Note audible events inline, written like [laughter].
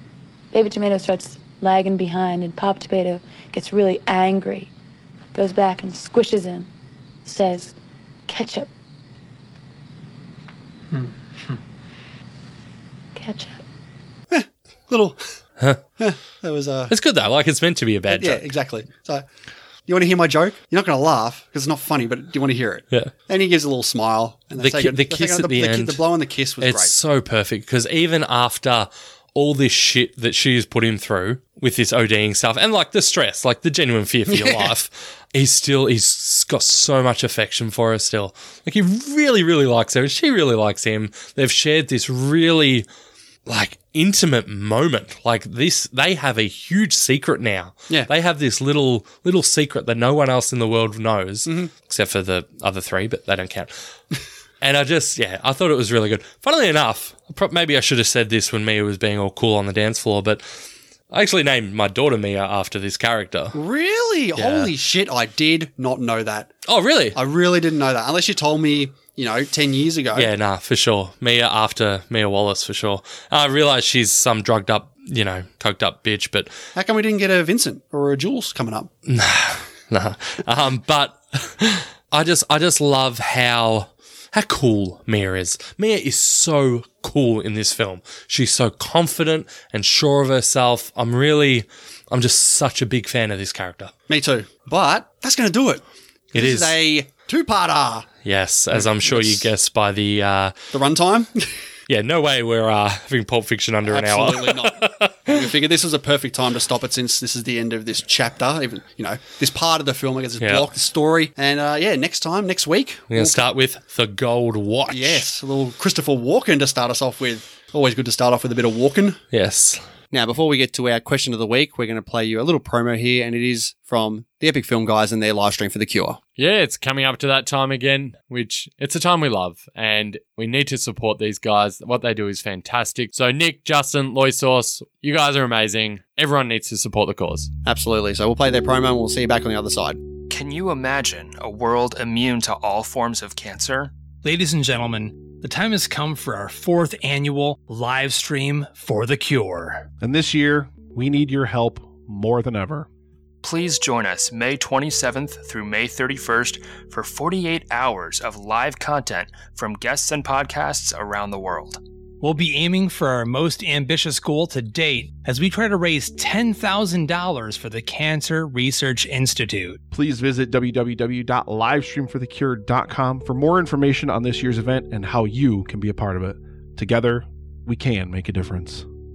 Baby tomato starts lagging behind, and Pop Tomato gets really angry, goes back and squishes him, says, Ketchup. Hmm. Ketchup. Little. [laughs] that was uh, It's good though. Like it's meant to be a bad yeah, joke. exactly. So, you want to hear my joke? You're not going to laugh because it's not funny, but do you want to hear it? Yeah. And he gives a little smile. And The, they say ki- good- the they say kiss good- at the, ki- end. The blow and the kiss was it's great. so perfect because even after all this shit that she's put him through with this ODing stuff and like the stress, like the genuine fear for [laughs] your Yeah. life, he's still he's got so much affection for her still. Like he really, really likes her and she really likes him. They've shared this really like intimate moment. Like this they have a huge secret now. Yeah. They have this little little secret that no one else in the world knows Mm-hmm. except for the other three, but they don't count. [laughs] And I just, yeah, I thought it was really good. Funnily enough, pro- maybe I should have said this when Mia was being all cool on the dance floor, but I actually named my daughter Mia after this character. Really? Yeah. Holy shit, I did not know that. Oh, really? I really didn't know that. Unless you told me, you know, 10 years ago. Yeah, nah, for sure. Mia after Mia Wallace, for sure. I realize she's some drugged up, you know, coked up bitch, but How come we didn't get a Vincent or a Jules coming up? [laughs] nah. Um, but [laughs] I just, I just love how. How cool Mia is. Mia is so cool in this film. She's so confident and sure of herself. I'm really, I'm just such a big fan of this character. Me too. But that's going to do it. It this is. a two parter. Yes, as I'm sure you guessed by the. Uh, The runtime? [laughs] yeah, no way we're uh, having Pulp Fiction under Absolutely an hour. not. We figured this was a perfect time to stop it since this is the end of this chapter, even, you know, this part of the film, I guess, is Yeah. blocked the story. And uh, yeah, next time, next week, [laughs] We're going to start with the Gold Watch. yes, a little Christopher Walken to start us off with. Always good to start off with a bit of Walken. Yes. Now, before we get to our question of the week, we're going to play you a little promo here, and it is from the Epic Film Guys and their live stream for The Cure. Yeah, it's coming up to that time again, which it's a time we love and we need to support these guys. What they do is fantastic. So, Nick, Justin, Loy Sauce, you guys are amazing. Everyone needs to support the cause. Absolutely. So we'll play their promo, and we'll see you back on the other side. Can you imagine a world immune to all forms of cancer? Ladies and gentlemen, the time has come for our fourth annual live stream for the cure. And this year, we need your help more than ever. Please join us May 27th through May 31st for 48 hours of live content from guests and podcasts around the world. We'll be aiming for our most ambitious goal to date as we try to raise $10,000 for the Cancer Research Institute. Please visit www.livestreamforthecure.com for more information on this year's event and how you can be a part of it. Together, we can make a difference.